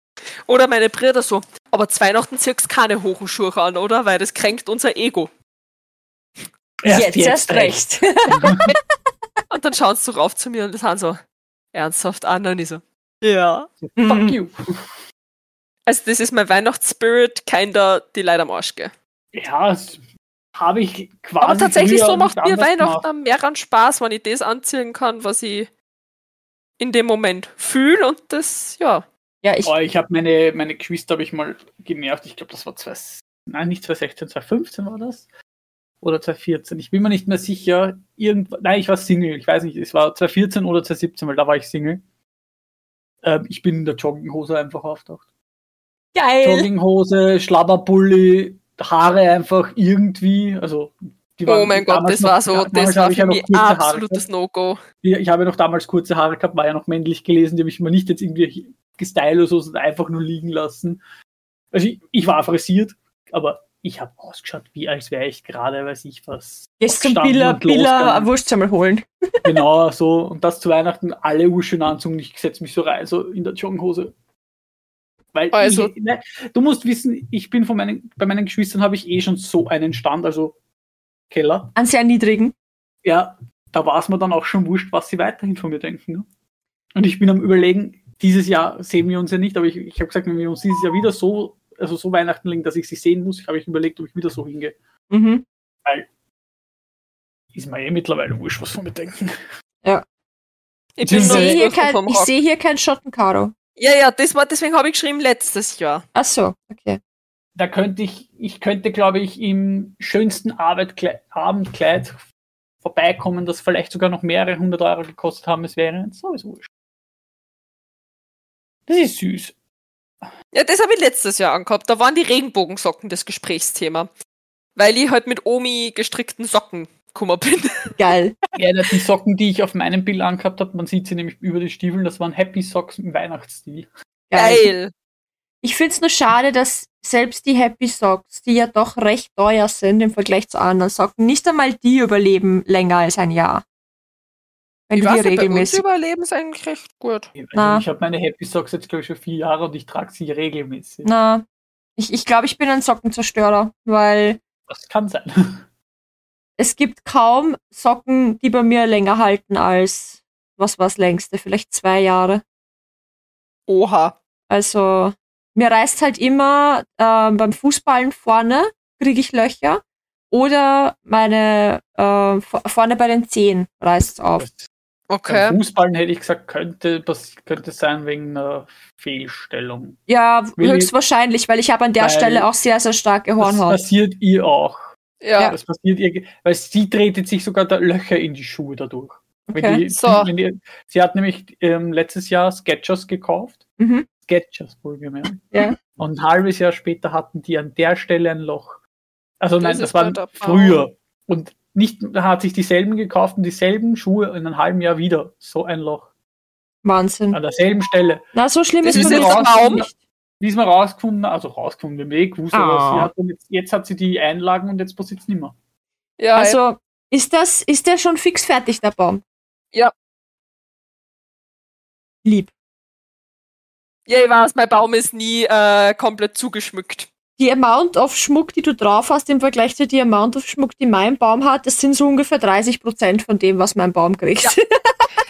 Oder meine Brüder so. Aber zu Weihnachten ziehst du keine hohen Schuhe an, oder? Weil das kränkt unser Ego. Jetzt, erst recht. Und dann schauen sie so rauf zu mir und sind so ernsthaft an und ich so, ja. Fuck you. Also das ist mein Weihnachtsspirit, kinder die Leid am Arsch, gell. Ja, das habe ich quasi. Aber tatsächlich früher so macht nicht mir anders Weihnachten gemacht. am mehreren Spaß, wenn ich das anziehen kann, was ich in dem Moment fühle und das, ja. Ja, ich, Oh, ich habe meine, meine Geschwister habe ich mal genervt. Ich glaube, das war 2, nein, nicht 2016, 2015 war das. Oder 2014. Ich bin mir nicht mehr sicher. Irgend, nein, ich war Single. Ich weiß nicht, es war 2014 oder 2017, weil da war ich Single. Ähm, ich bin in der Jogginghose einfach auftaucht. geil. Jogginghose, Schlabberbully, Haare einfach irgendwie. Also, die Oh mein Gott, damals das noch- war so, damals habe das war ich für ja noch mich kurze Haare absolutes No-Go. Ja, ich habe noch damals kurze Haare gehabt, war ja noch männlich gelesen, die habe ich mir nicht jetzt irgendwie gestylt oder so, sondern einfach nur liegen lassen. Also ich, ich war frisiert, aber ich habe ausgeschaut, wie als wäre ich gerade, weiß ich was. Gehst zum aufgestanden Billa, und losgegangen. Billa eine Wurstsemmel holen. Genau, so. Und das zu Weihnachten, alle urschön anzogen, ich setze mich so rein, so in der Jogginghose. Weil Also- ich, ne, du musst wissen, ich bin von meinen, bei meinen Geschwistern habe ich eh schon so einen Stand, also Keller. An sehr niedrigen. Ja, da war es mir dann auch schon wurscht, was sie weiterhin von mir denken. Ne? Und ich bin am überlegen, dieses Jahr sehen wir uns ja nicht, aber ich, ich habe gesagt, wenn wir uns dieses Jahr wieder so, also so Weihnachten legen, dass ich sie sehen muss, habe ich überlegt, ob ich wieder so hingehe. Mhm. Ist mir eh mittlerweile wurscht, was von mir denken. Ich Ich Ich bin noch sehe nicht hier, durch kein, vom ich Rock. sehe hier kein Schottenkaro. Ja, ja, das war, deswegen habe ich geschrieben letztes Jahr. Ach so, okay. Da könnte ich, ich könnte, glaube ich, im schönsten Arbeitkle- Abendkleid vorbeikommen, das vielleicht sogar noch mehrere hundert Euro gekostet haben. Es wäre sowieso wurscht. Das ist süß. Ja, das habe ich letztes Jahr angehabt. Da waren die Regenbogensocken das Gesprächsthema. Weil ich halt mit Omi gestrickten Socken gekommen bin. Geil. Ja, die Socken, die ich auf meinem Bild angehabt habe, man sieht sie nämlich über die Stiefeln, das waren Happy Socks im Weihnachtsstil. Geil. Ich finde es nur schade, dass selbst die Happy Socks, die ja doch recht teuer sind im Vergleich zu anderen Socken, nicht einmal die überleben länger als ein Jahr. Wenn Ich du die weiß nicht, bei uns regelmäßig. überleben ist eigentlich recht gut. Also Na. ich habe meine Happy Socks jetzt, glaube ich, schon vier Jahre und ich trage sie regelmäßig. Na, ich, ich glaube, ich bin ein Sockenzerstörer, weil Das kann sein. es gibt kaum Socken, die bei mir länger halten als, was war das längste, vielleicht zwei Jahre. Oha. Also mir reißt halt immer ähm, beim Fußballen vorne, kriege ich Löcher. Oder meine äh, vor- vorne bei den Zehen reißt es auf. Beim Okay. Fußballen hätte ich gesagt, könnte, das könnte sein wegen einer Fehlstellung. Ja, Willi- höchstwahrscheinlich, weil ich habe an der Weil- Stelle auch sehr, sehr starke Das Hornhaut. passiert ihr auch. Ja. Das passiert ihr, weil sie tretet sich sogar da Löcher in die Schuhe dadurch. Wenn Okay. die, so. wenn die, sie hat nämlich ähm, letztes Jahr Sketchers gekauft. Mhm. Sketchers, wohlgemerkt. Ja. Und ein halbes Jahr später hatten die an der Stelle ein Loch. Also Das nein, ist das ja war der Bau. früher. Und nicht, da hat sich dieselben gekauft und dieselben Schuhe in einem halben Jahr wieder. So ein Loch. Wahnsinn. An derselben Stelle. Na, so schlimm Das ist ist bei jetzt mir ein Baum. nicht. Diesmal rausgefunden, also rausgefunden, wir haben eh gewusst, Ah. aber sie hat dann jetzt, jetzt hat sie die Einlagen und jetzt passiert es nicht mehr. Ja, also, Also ist das, ist der schon fix fertig, der Baum? Ja. Lieb. ja, ich weiß, mein Baum ist nie äh, komplett zugeschmückt. Die Amount of Schmuck, die du drauf hast, im Vergleich zu die Amount of Schmuck, die mein Baum hat, das sind so ungefähr 30 Prozent von dem, was mein Baum kriegt.